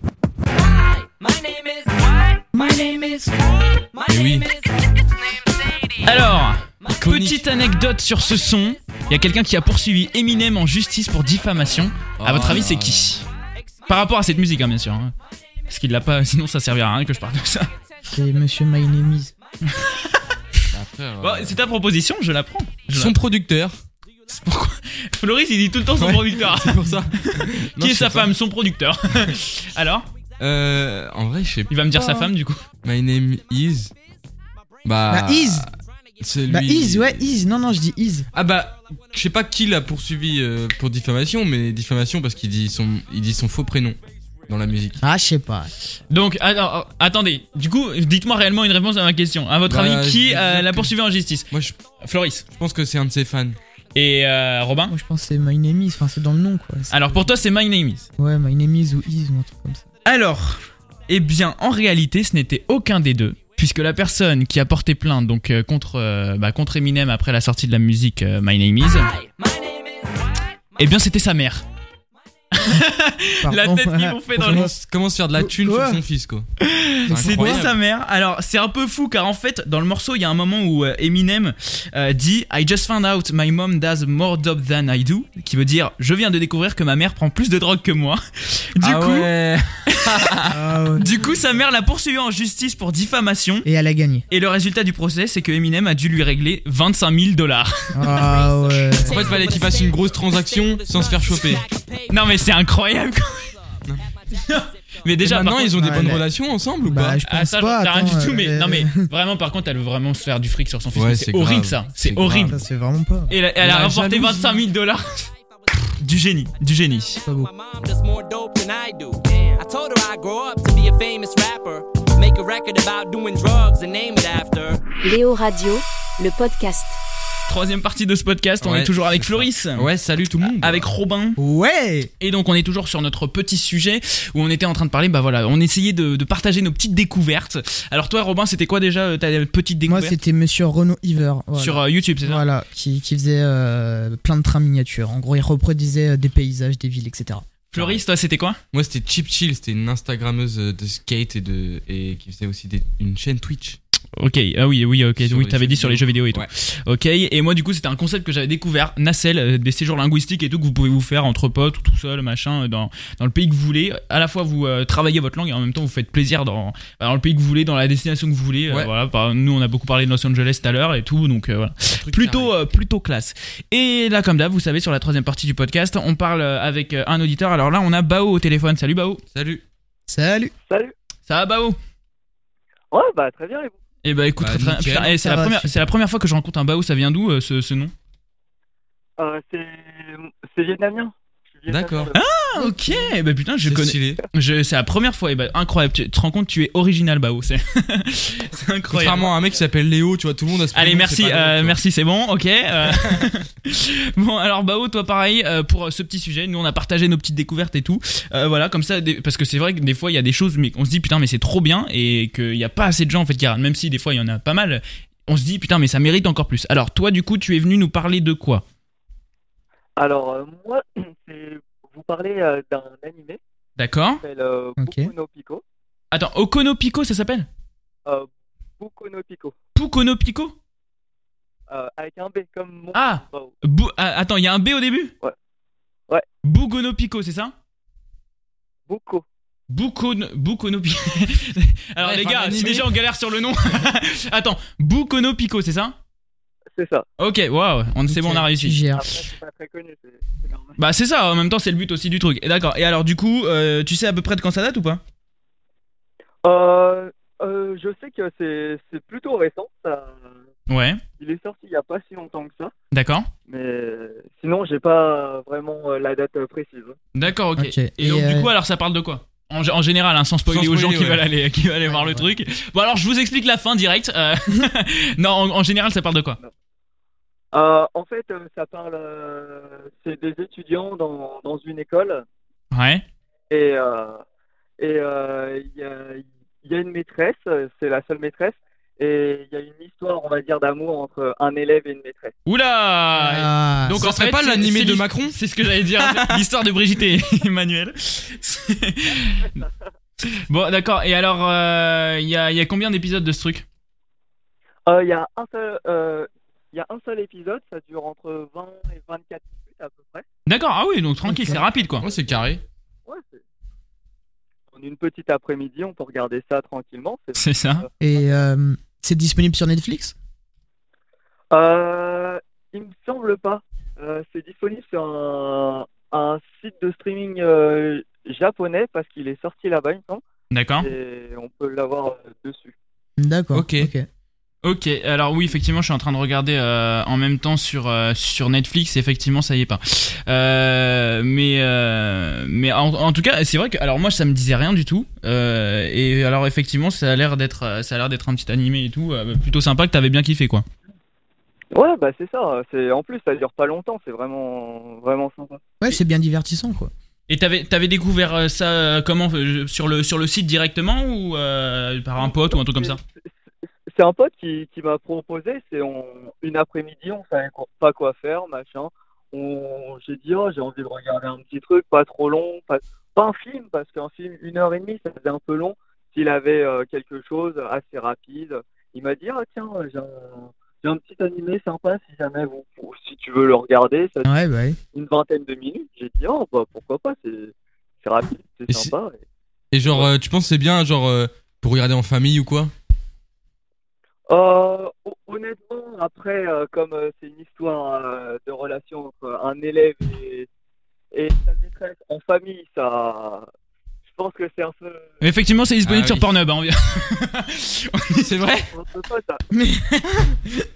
My name is what? My name is what? My Eh oui. name is Alors, Iconique. petite anecdote sur ce son. Il y a quelqu'un qui a poursuivi Eminem en justice pour diffamation. À votre Ah. avis, c'est qui Par rapport à cette musique, hein, bien sûr. hein. Parce qu'il l'a pas, sinon ça servira à rien que je parle de ça. C'est Monsieur My Name Is. Après, euh, Bon, c'est ta proposition, je la prends. Je la- Son producteur. Floris, il dit tout le temps son Ouais. producteur. C'est pour ça. Non, Qui est je sais sa pas. femme Son producteur. Alors Euh, en vrai, je sais pas. Il va me dire sa femme du coup. My name is. Bah. Bah, Ah, Is. Celui... Bah, Is, ouais, Is. Non, non, je dis Is. Ah bah, je sais pas qui l'a poursuivi euh, pour diffamation, mais diffamation parce qu'il dit son, il dit son faux prénom dans la musique. Ah, je sais pas. Donc, alors, euh, attendez. Du coup, dites-moi réellement une réponse à ma question. À votre Bah, avis, qui je- euh, je- l'a poursuivi en justice Moi, je, Floris. je pense que c'est un de ses fans. Et euh, Robin Moi, je pense que c'est My Name Is. Enfin, c'est dans le nom, quoi. C'est- Alors pour toi, c'est My Name Is. Ouais, My Name Is ou Is ou un truc comme ça. Alors, eh bien, en réalité, ce n'était aucun des deux, puisque la personne qui a porté plainte donc euh, contre euh, bah, contre Eminem après la sortie de la musique euh, My Name Is, My name is eh bien, c'était sa mère. La Pardon. tête qu'ils m'ont fait dans le Comment, comment se faire de la thune Ah Quoi sur son fils, quoi C'était incroyable. sa mère. Alors, c'est un peu fou car en fait, dans le morceau, il y a un moment où euh, Eminem euh, dit I just found out my mom does more dope than I do, qui veut dire je viens de découvrir que ma mère prend plus de drogue que moi. Du Ah coup, ouais. Ah, ouais. du coup, sa mère l'a poursuivi en justice pour diffamation. Et elle a gagné. Et le résultat du procès, c'est que Eminem a dû lui régler 25 000 dollars. Ah ouais. En fait, fallait qu'il fasse une grosse transaction sans se faire choper. Non mais c'est incroyable. mais Et déjà, par maintenant, contre- ils ont des Ouais, bonnes mais- relations ensemble ou Bah, pas je pense Ah, ça, j'en pas. sais rien attends, du tout. Mais euh, non mais vraiment, par contre, elle veut vraiment se faire du fric sur son fils. Ouais, mais c'est c'est horrible grave. ça. C'est C'est horrible. ah, Ça, c'est vraiment pas. Et la- elle a La rapporté jalousie. 25 000 dollars. Du génie, du génie. Pas beau. My mom does more dope than I do. I told her I grow up to be a famous rapper. Make a record about doing drugs and name it after. Léo Radio, le podcast. Troisième partie de ce podcast, on Ouais, est toujours avec c'est Floris. Ouais, salut tout le monde. Avec Robin. Ouais! Et donc on est toujours sur notre petit sujet où on était en train de parler, bah voilà, on essayait de, de partager nos petites découvertes. Alors toi Robin, c'était quoi déjà euh, ta petite Moi, découverte c'était Monsieur Renaud Iver. Voilà. sur euh, YouTube, c'est ça Voilà, qui, qui faisait euh, plein de trains miniatures. En gros, il reproduisait euh, des paysages, des villes, etc. Floris, toi c'était quoi Moi, c'était Chip Chill, c'était une Instagrammeuse de skate et, de, et qui faisait aussi des- une chaîne Twitch. Ok, ah oui, oui, ok, Sur oui, les t'avais jeux dit sur les jeux vidéo et tout. Ouais. Ok, et moi du coup c'était un concept que j'avais découvert, Nacelle, euh, des séjours linguistiques et tout que vous pouvez vous faire entre potes ou tout seul, machin, euh, dans, dans le pays que vous voulez. À la fois vous euh, travaillez votre langue et en même temps vous faites plaisir dans, dans le pays que vous voulez, dans la destination que vous voulez. Euh, Ouais. voilà, par- nous on a beaucoup parlé de Los Angeles tout à l'heure et tout, donc euh, voilà. Un truc Plutôt, euh, plutôt classe. Et là comme d'hab, vous savez, sur la troisième partie du podcast, on parle euh, avec euh, un auditeur. Alors là on a Bao au téléphone. Salut Bao. carré. Salut. Salut! Salut. Ça va Bao Ouais, bah très bien. Eh Et vous ben écoute, Bah, très, très- nickel. putain, eh, c'est Ça la, va, première- super. c'est la première fois que je rencontre un Bao, ça vient d'où euh, ce- ce nom Euh, c'est c'est vietnamien. Je suis vietnamien, D'accord. de- Ah, ok, eh ben putain, je C'est connais. stylé. je- C'est la première fois, eh ben, incroyable. Tu te rends compte, tu es original, Bao. C'est c'est incroyable. Contrairement à un mec qui s'appelle Léo, tu vois, tout le monde a ce Allez, prénom, merci, c'est pas euh, drôle, tu vois. merci, c'est bon, ok. euh. bon, alors Bao, toi pareil, euh, pour euh, ce petit sujet, nous on a partagé nos petites découvertes et tout. Euh, voilà, comme ça, des- parce que c'est vrai que des fois il y a des choses, mais on se dit putain, mais c'est trop bien et qu'il n'y a pas assez de gens en fait qui regardent, même si des fois il y en a pas mal. On se dit putain, mais ça mérite encore plus. Alors toi, du coup, tu es venu nous parler de quoi Alors euh, moi, c'est vous parlez euh, d'un animé qui D'accord s'appelle euh, Ok. Boku no Pico. Attends, Okono Pico, ça s'appelle Euh, Boku no Pico Pukono Pico Euh, avec un B comme mon. Ah Wow. Bou- ah, attends, il y a un B au début Ouais. Ouais. Bougono Pico, c'est ça Boku. Boukono, Boukono Pico. Alors Bref, les un gars, si animé. déjà on galère sur le nom. attends, Boukono Pico, c'est ça c'est ça. Ok, waouh, on c'est bon, on a Tu réussi. gères. Après, c'est pas très connu, c'est c'est normal. Bah c'est ça, en même temps c'est le but aussi du truc. Et d'accord, et alors du coup, euh, tu sais à peu près de quand ça date ou pas Euh, euh, je sais que c'est c'est plutôt récent. ça- Ouais, Il est sorti il n'y a pas si longtemps que ça. d'accord. Mais sinon, j'ai pas vraiment euh, la date euh, précise. D'accord, ok. Ok. Et, Et, donc du euh, coup, alors ça parle de quoi en, en général, hein, sans spoiler Sans aux gens spoiler, qui ouais. veulent aller, qui veulent aller voir le Ouais, truc. Bon alors je vous explique la fin direct. euh, non, en, en général ça parle de quoi Euh, en fait, euh, ça parle. euh, c'est des étudiants dans, dans une école Ouais, et euh, et euh, il y, a, il y a une maîtresse. euh, C'est la seule maîtresse et il y a une histoire, on va dire, d'amour entre un élève et une maîtresse. Oula Ah, Donc ça en serait fait, pas c'est- l'animé c'est de l'his- Macron C'est ce que j'allais dire. L'histoire de Brigitte et Emmanuel. bon, d'accord. Et alors, euh, il y, a, il y a combien d'épisodes de ce truc Euh, Il y a un seul. euh, il y a un seul épisode, ça dure entre 20 et 24 minutes à peu près. D'accord. Ah oui, donc tranquille, Ok. c'est rapide quoi. Ouais, c'est carré. Ouais, c'est- en une petite après-midi, on peut regarder ça tranquillement. C'est C'est ça. Et euh, c'est disponible sur Netflix Euh, il me semble pas. Euh, c'est disponible sur un, un site de streaming euh, japonais parce qu'il est sorti là-bas, il me semble, D'accord. et on peut l'avoir euh, dessus. D'accord. Ok. Ok. Alors oui, effectivement, je suis en train de regarder euh, en même temps sur euh, sur Netflix. Effectivement, ça y est pas. Euh, mais euh, mais en, en tout cas, c'est vrai que alors moi, ça me disait rien du tout. Euh, et alors effectivement, ça a l'air d'être euh, ça a l'air d'être un petit animé et tout, euh, plutôt sympa que t'avais bien kiffé quoi. Ouais, bah c'est ça. C'est en plus, ça dure pas longtemps. C'est vraiment, vraiment sympa. Ouais, c'est bien divertissant quoi. Et t'avais t'avais découvert euh, ça euh, comment euh, sur le sur le site directement ou euh, par un pote ou un truc comme ça C'est- c'est- C'est un pote qui, qui m'a proposé. C'est on- une après-midi, on savait quoi- pas quoi faire, machin. On, j'ai dit oh, j'ai envie de regarder un petit truc, pas trop long, pas, pas un film parce qu'un film une heure et demie, ça faisait un peu long. S'il avait euh, quelque chose assez rapide, il m'a dit ah tiens j'ai un, j'ai un petit animé sympa si jamais vous ou si tu veux le regarder, ça Ouais, bah ouais. une vingtaine de minutes. J'ai dit oh bah pourquoi pas, c'est, c'est rapide, Et c'est c'est- sympa. Et genre, euh, tu penses que c'est bien, genre, euh, pour regarder en famille ou quoi Euh, hon- honnêtement, après, euh, comme euh, c'est une histoire euh, de relation entre un élève et, et sa maîtresse en famille, ça, je pense que c'est un peu, Effectivement, c'est disponible Ah sur oui. Pornhub. hein, on vient- C'est vrai un peu pas ça.